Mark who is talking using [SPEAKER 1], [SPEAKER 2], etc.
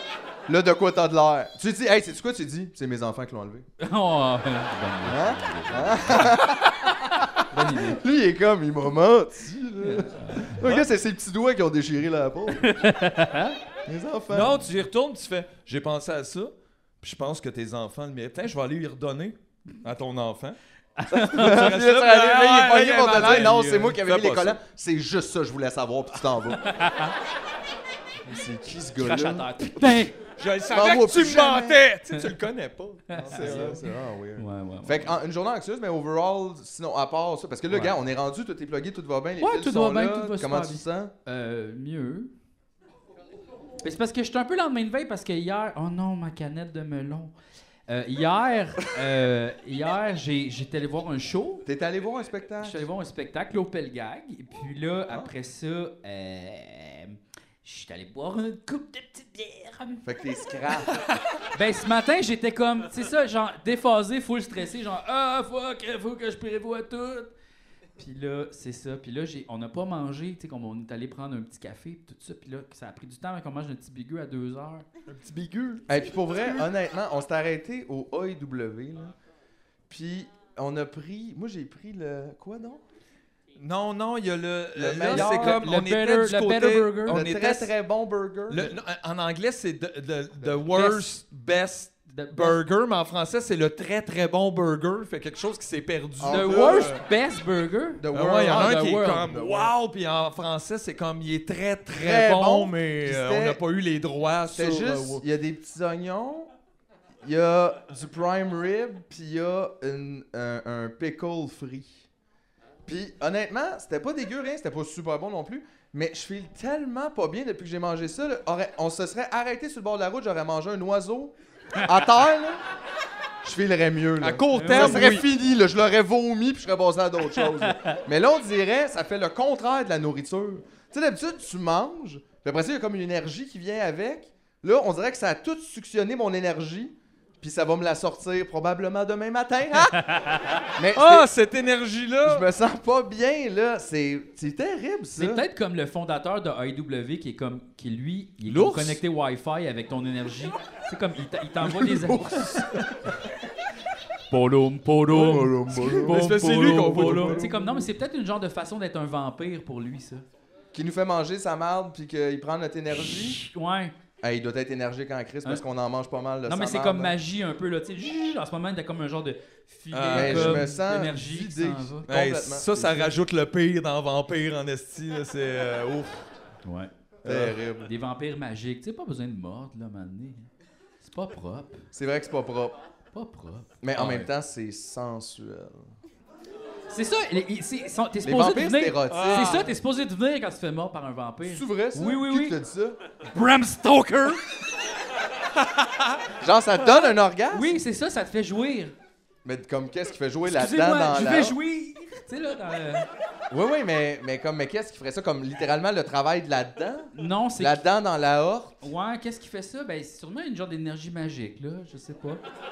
[SPEAKER 1] Là, de quoi t'as de l'air? Tu dis, hey, c'est quoi tu dis? C'est mes enfants qui l'ont enlevé.
[SPEAKER 2] Oh, bonne idée. Bonne idée.
[SPEAKER 1] Lui, il est comme, il m'a menti. Là, Le gars, c'est ses petits doigts qui ont déchiré la peau. mes enfants.
[SPEAKER 3] Non, tu y retournes, tu fais J'ai pensé à ça, puis je pense que tes enfants le méritent. Tiens, Je vais aller lui redonner à ton enfant. Ah,
[SPEAKER 1] Puis là, tu arrives, là, il est pogné
[SPEAKER 3] Ouais,
[SPEAKER 1] pour
[SPEAKER 3] ouais,
[SPEAKER 1] te
[SPEAKER 3] ouais,
[SPEAKER 1] dire, non,
[SPEAKER 3] il,
[SPEAKER 1] c'est
[SPEAKER 3] euh,
[SPEAKER 1] moi qui avais
[SPEAKER 3] fais
[SPEAKER 1] mis les
[SPEAKER 3] pas ça.
[SPEAKER 1] collants. C'est juste ça, je voulais savoir, puis tu t'en vas. Mais c'est qui ce
[SPEAKER 2] Crache à
[SPEAKER 1] gars-là?
[SPEAKER 2] terre. Putain!
[SPEAKER 3] Je le
[SPEAKER 1] M'en
[SPEAKER 3] savais
[SPEAKER 1] vois
[SPEAKER 3] que tu
[SPEAKER 1] plus
[SPEAKER 3] me
[SPEAKER 1] jamais.
[SPEAKER 3] mentais. Tu sais, tu le connais pas.
[SPEAKER 1] C'est vrai, c'est vraiment weird.
[SPEAKER 2] Ouais, ouais, ouais.
[SPEAKER 1] Fait que, en- une journée anxieuse, mais overall, sinon, à part ça, parce que là,
[SPEAKER 2] Ouais.
[SPEAKER 1] gars, on est rendu, tout est plugué, tout va bien, les
[SPEAKER 2] Ouais,
[SPEAKER 1] fils
[SPEAKER 2] tout
[SPEAKER 1] sont
[SPEAKER 2] va bien,
[SPEAKER 1] là,
[SPEAKER 2] tout va
[SPEAKER 1] comment
[SPEAKER 2] super
[SPEAKER 1] tu te sens?
[SPEAKER 2] Euh, mieux. Mais c'est parce que j'étais un peu le lendemain de veille parce que hier. Oh non, ma canette de melon. Euh, hier, euh, hier j'ai- j'étais allé voir un show.
[SPEAKER 1] T'es allé voir un
[SPEAKER 2] Je
[SPEAKER 1] spectacle?
[SPEAKER 2] suis allé voir un spectacle, l'Opel Gag. Et puis là, après ça, euh, je suis allé boire une coupe de petite bière.
[SPEAKER 1] Fait que t'es scrap.
[SPEAKER 2] Ben, ce matin, j'étais comme, c'est ça, genre, déphasé, full stressé, genre, ah, fuck, faut que je prévoie tout. Puis là, c'est ça. Puis là, j'ai, on n'a pas mangé, tu sais, comme on est allé prendre un petit café, puis tout ça. Puis là, ça a pris du temps avant qu'on mange notre petit bigu à deux heures.
[SPEAKER 3] Petit bigu.
[SPEAKER 1] Et puis pour vrai, honnêtement, on s'est arrêté au E AEW, là. Puis on a pris, moi j'ai pris le, quoi non?
[SPEAKER 3] Non, non, il y a le. là,
[SPEAKER 1] meilleur,
[SPEAKER 3] c'est comme
[SPEAKER 2] le
[SPEAKER 3] on
[SPEAKER 2] better-
[SPEAKER 3] était du
[SPEAKER 2] le
[SPEAKER 3] côté-
[SPEAKER 2] better burger.
[SPEAKER 3] On
[SPEAKER 1] le
[SPEAKER 3] était-
[SPEAKER 1] très très bon burger.
[SPEAKER 3] le- non, en anglais, c'est the, the- the worst best
[SPEAKER 2] The
[SPEAKER 3] burger, mais en français, c'est le très très bon burger. Fait quelque chose qui s'est perdu.
[SPEAKER 1] Ah,
[SPEAKER 2] The
[SPEAKER 1] En plus,
[SPEAKER 2] worst
[SPEAKER 1] euh,
[SPEAKER 2] best burger.
[SPEAKER 1] The
[SPEAKER 3] Ah
[SPEAKER 1] world.
[SPEAKER 3] ouais, il y en a
[SPEAKER 2] Ah,
[SPEAKER 3] un
[SPEAKER 2] the
[SPEAKER 3] qui
[SPEAKER 2] world,
[SPEAKER 3] est
[SPEAKER 1] the
[SPEAKER 3] comme wow, puis en français, c'est comme il est très
[SPEAKER 1] Très
[SPEAKER 3] très, bon,
[SPEAKER 1] bon,
[SPEAKER 3] mais
[SPEAKER 1] puis
[SPEAKER 3] euh,
[SPEAKER 1] c'était-
[SPEAKER 3] on n'a pas eu les droits sur
[SPEAKER 1] C'est
[SPEAKER 3] euh,
[SPEAKER 1] juste,
[SPEAKER 3] wow.
[SPEAKER 1] il y a des petits oignons, il y a du prime rib, puis il y a une- un, un pickle frit. Puis honnêtement, c'était pas dégueu rien, c'était pas super bon non plus, mais je file tellement pas bien depuis que j'ai mangé ça. là. Aurait- on se serait arrêté sur le bord de la route, j'aurais mangé un oiseau à terre, là. Je filerais mieux, là.
[SPEAKER 3] À court
[SPEAKER 1] Ça
[SPEAKER 3] terme,
[SPEAKER 1] serait
[SPEAKER 3] oui.
[SPEAKER 1] fini, là. Je l'aurais vomi puis je serais passé à d'autres choses. là. Mais là, on dirait, ça fait le contraire de la nourriture. Tu sais, d'habitude, tu manges, puis après ça, il y a comme une énergie qui vient avec. Là, on dirait que ça a tout suctionné mon énergie, puis ça va me la sortir probablement demain matin. Ah! Mais
[SPEAKER 3] Ah,
[SPEAKER 1] c'est-
[SPEAKER 3] cette énergie-là!
[SPEAKER 1] je me sens pas bien, là. C'est c'est terrible, ça.
[SPEAKER 2] C'est peut-être comme le fondateur de IW qui est comme qui lui, il est
[SPEAKER 3] L'ours?
[SPEAKER 2] comme connecté Wi-Fi avec ton énergie. C'est comme il t'a- il t'envoie des Polum,
[SPEAKER 1] Oh,
[SPEAKER 2] polum.
[SPEAKER 3] Mais c'est parce que c'est lui qu'on voit.
[SPEAKER 2] C'est comme non, mais c'est peut-être une genre de façon d'être un vampire pour lui ça.
[SPEAKER 1] Qui nous fait manger sa marde, puis qu'il prend notre énergie.
[SPEAKER 2] Ouais.
[SPEAKER 1] Eh, il doit être énergique en crise parce
[SPEAKER 2] Hein?
[SPEAKER 1] qu'on en mange pas mal, hein. de
[SPEAKER 2] Non mais
[SPEAKER 1] sa
[SPEAKER 2] c'est
[SPEAKER 1] marde,
[SPEAKER 2] comme
[SPEAKER 1] là.
[SPEAKER 2] magie un peu là, tu sais. zzz, En ce moment, t'as comme un genre de filet
[SPEAKER 3] Ah,
[SPEAKER 1] mais je
[SPEAKER 2] comme
[SPEAKER 1] me sens
[SPEAKER 2] d'énergie qui
[SPEAKER 1] vidé.
[SPEAKER 2] s'en va.
[SPEAKER 3] Hey,
[SPEAKER 1] Complètement.
[SPEAKER 3] ça, ça rajoute le pire dans Vampire en esti. là, C'est euh, ouf.
[SPEAKER 1] Terrible.
[SPEAKER 2] Des vampires magiques, tu sais pas besoin de mordre là, mané. hein. C'est pas propre,
[SPEAKER 1] C'est vrai que c'est pas propre.
[SPEAKER 2] pas propre.
[SPEAKER 1] Mais en
[SPEAKER 3] Ouais.
[SPEAKER 1] même temps, c'est sensuel.
[SPEAKER 2] C'est ça, les- ils- c'est- sont- t'es
[SPEAKER 1] Les
[SPEAKER 2] supposé
[SPEAKER 1] vampires, c'est
[SPEAKER 2] devenir.
[SPEAKER 1] érotique.
[SPEAKER 2] C'est ça, t'es supposé devenir quand tu te fais mort par un vampire.
[SPEAKER 1] C'est vrai, ça?
[SPEAKER 2] Oui, oui,
[SPEAKER 1] Qui
[SPEAKER 2] oui.
[SPEAKER 1] te dit ça?
[SPEAKER 3] Bram Stoker!
[SPEAKER 1] Genre, ça donne un orgasme?
[SPEAKER 2] Oui, c'est ça, ça te fait jouir.
[SPEAKER 1] Mais comme, qu'est-ce qui fait jouer là-dedans
[SPEAKER 2] Excusez-moi,
[SPEAKER 1] dans
[SPEAKER 2] je
[SPEAKER 1] la...
[SPEAKER 2] vais jouir. Tu sais, là, dans le-
[SPEAKER 1] Oui, oui, mais, mais comme, mais qu'est-ce qui ferait ça? Comme, littéralement, le travail de là-dedans?
[SPEAKER 2] Non, c'est.
[SPEAKER 1] Là-dedans, dans la horte?
[SPEAKER 2] Ouais, qu'est-ce qui fait ça? Ben, c'est sûrement une genre d'énergie magique, là, je sais pas.